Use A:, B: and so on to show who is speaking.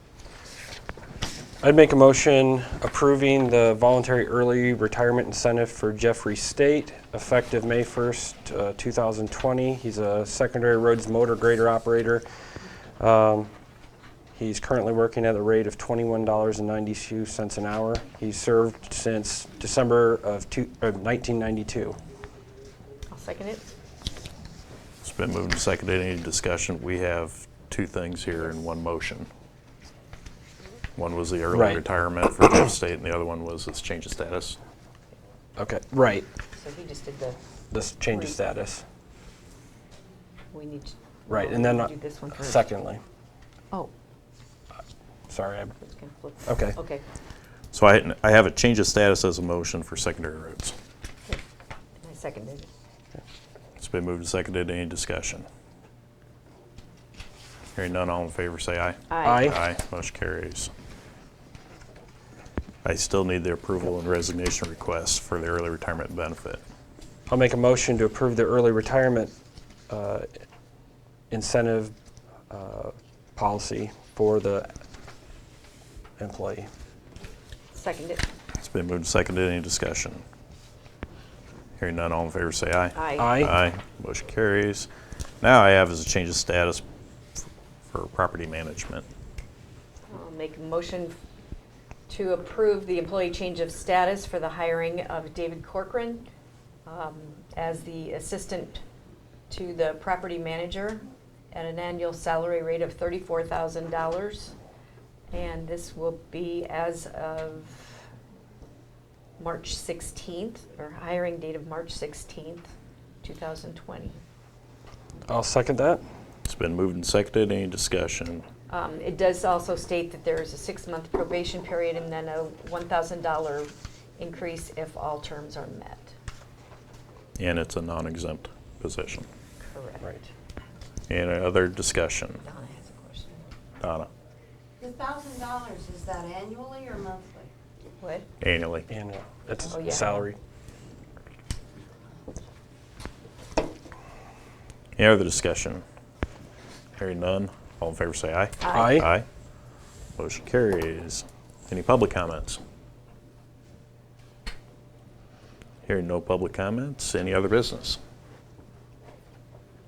A: I'd make a motion approving the voluntary early retirement incentive for Jeffrey State effective May 1st, uh, 2020. He's a secondary roads motor grader operator. Um, He's currently working at a rate of $21.92 an hour. He's served since December of two- of 1992.
B: I'll second it.
C: It's been moved and seconded. Any discussion? We have two things here in one motion. One was the early
A: Right.
C: retirement for Jeff State, and the other one was this change of status.
A: Okay, right.
B: So he just did the,
A: This change of
B: Right.
A: status.
B: we need to.
A: Right,
B: no,
A: and then,
B: we
A: uh,
B: Do this one first.
A: secondly,
B: Oh,
A: sorry, I-
B: it's gonna flip.
A: Okay.
B: Okay.
C: So I, I have a change of status as a motion for secondary roads.
B: Good. And I seconded it.
C: It's been moved and seconded. Any discussion? Hearing none, all in favor say aye.
A: Aye.
C: Aye, motion carries. I still need the approval and resignation request for the early retirement benefit.
A: I'll make a motion to approve the early retirement uh, incentive uh, policy for the employee.
B: Seconded it.
C: It's been moved and seconded. Any discussion? Hearing none, all in favor say aye.
B: Aye.
A: Aye.
C: Aye, motion carries. Now I have is a change of status f- for property management.
B: I'll make a motion to approve the employee change of status for the hiring of David Corcoran um, as the assistant to the property manager at an annual salary rate of $34,000. And this will be as of March 16th, or hiring date of March 16th, 2020.
A: I'll second that.
C: It's been moved and seconded. Any discussion?
B: Um, It does also state that there is a six-month probation period and then a $1,000 increase if all terms are met.
C: And it's a non-exempt position.
B: Correct.
A: Right.
C: Any other discussion?
B: Donna has a question.
C: Donna,
D: The thousand dollars, is that annually or monthly?
B: What?
C: annually.
A: And it's
B: Oh, yeah.
A: salary.
C: Any other discussion? Hearing none, all in favor say aye.
A: Aye.
C: Aye. Motion carries. Any public comments? Hearing no public comments, any other business?